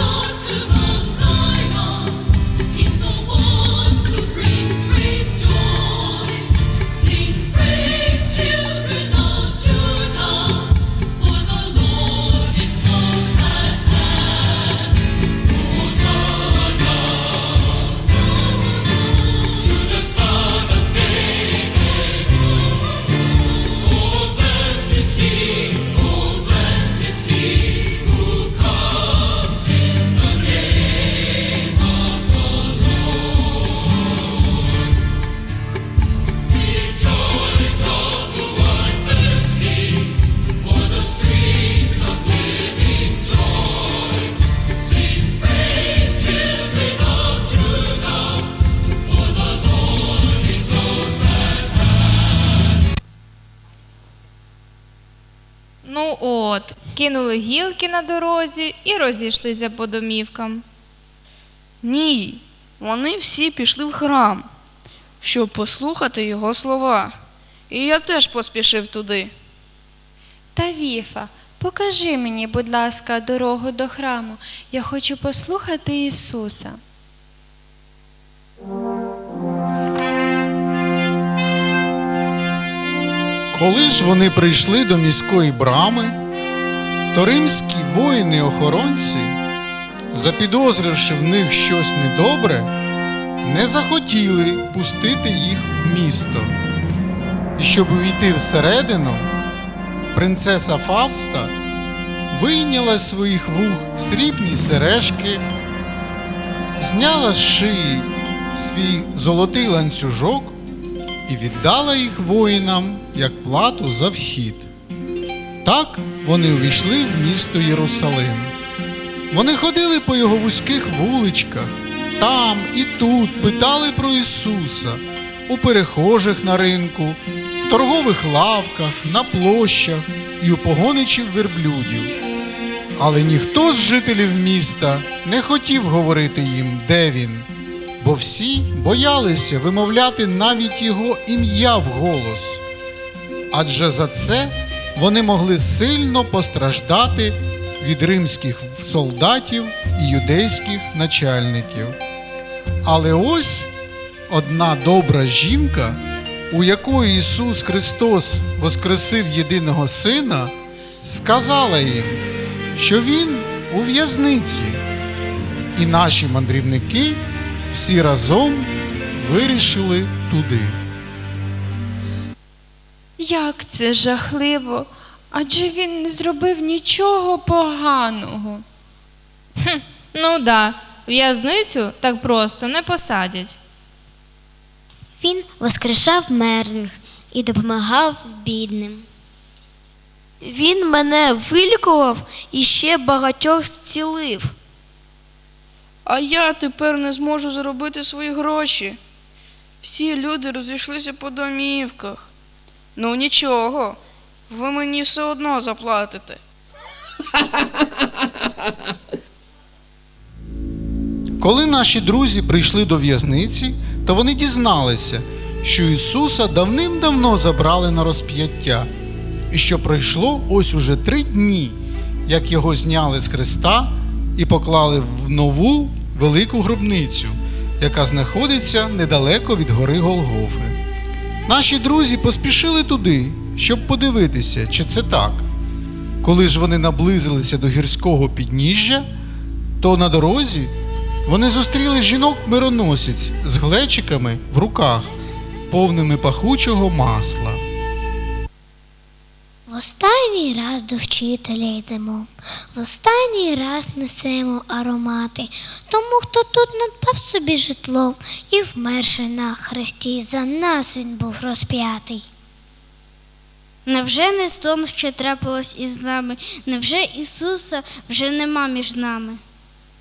Кинули гілки на дорозі і розійшлися по домівкам. Ні, вони всі пішли в храм, щоб послухати його слова. І я теж поспішив туди. Тавіфа, покажи мені, будь ласка, дорогу до храму. Я хочу послухати Ісуса. Коли ж вони прийшли до міської брами, то римські воїни-охоронці, запідозривши в них щось недобре, не захотіли пустити їх в місто. І щоб увійти всередину, принцеса Фавста вийняла з своїх вух срібні сережки, зняла з шиї свій золотий ланцюжок і віддала їх воїнам як плату за вхід. Так вони увійшли в місто Єрусалим. Вони ходили по його вузьких вуличках, там і тут питали про Ісуса, у перехожих на ринку, в торгових лавках, на площах і у погоничів верблюдів. Але ніхто з жителів міста не хотів говорити їм, де він, бо всі боялися вимовляти навіть його ім'я вголос. Адже за це вони могли сильно постраждати від римських солдатів і юдейських начальників. Але ось одна добра жінка, у якої Ісус Христос воскресив єдиного Сина, сказала їм, що Він у в'язниці, і наші мандрівники всі разом вирішили туди. Як це жахливо, адже він не зробив нічого поганого. Ну да, в'язницю так просто не посадять. Він воскрешав мертвих і допомагав бідним. Він мене вилікував і ще багатьох зцілив. А я тепер не зможу заробити свої гроші. Всі люди розійшлися по домівках. Ну нічого, ви мені все одно заплатите. Коли наші друзі прийшли до в'язниці, то вони дізналися, що Ісуса давним-давно забрали на розп'яття, і що пройшло ось уже три дні, як його зняли з хреста і поклали в нову велику гробницю, яка знаходиться недалеко від гори Голгофи. Наші друзі поспішили туди, щоб подивитися, чи це так. Коли ж вони наблизилися до гірського підніжжя, то на дорозі вони зустріли жінок-мироносець з глечиками в руках, повними пахучого масла. Останній раз до вчителя йдемо, в останній раз несемо аромати. Тому, хто тут надбав собі житлом і вмерши на хресті, за нас він був розп'ятий. Невже не сон, що трапилось із нами? Невже Ісуса вже нема між нами?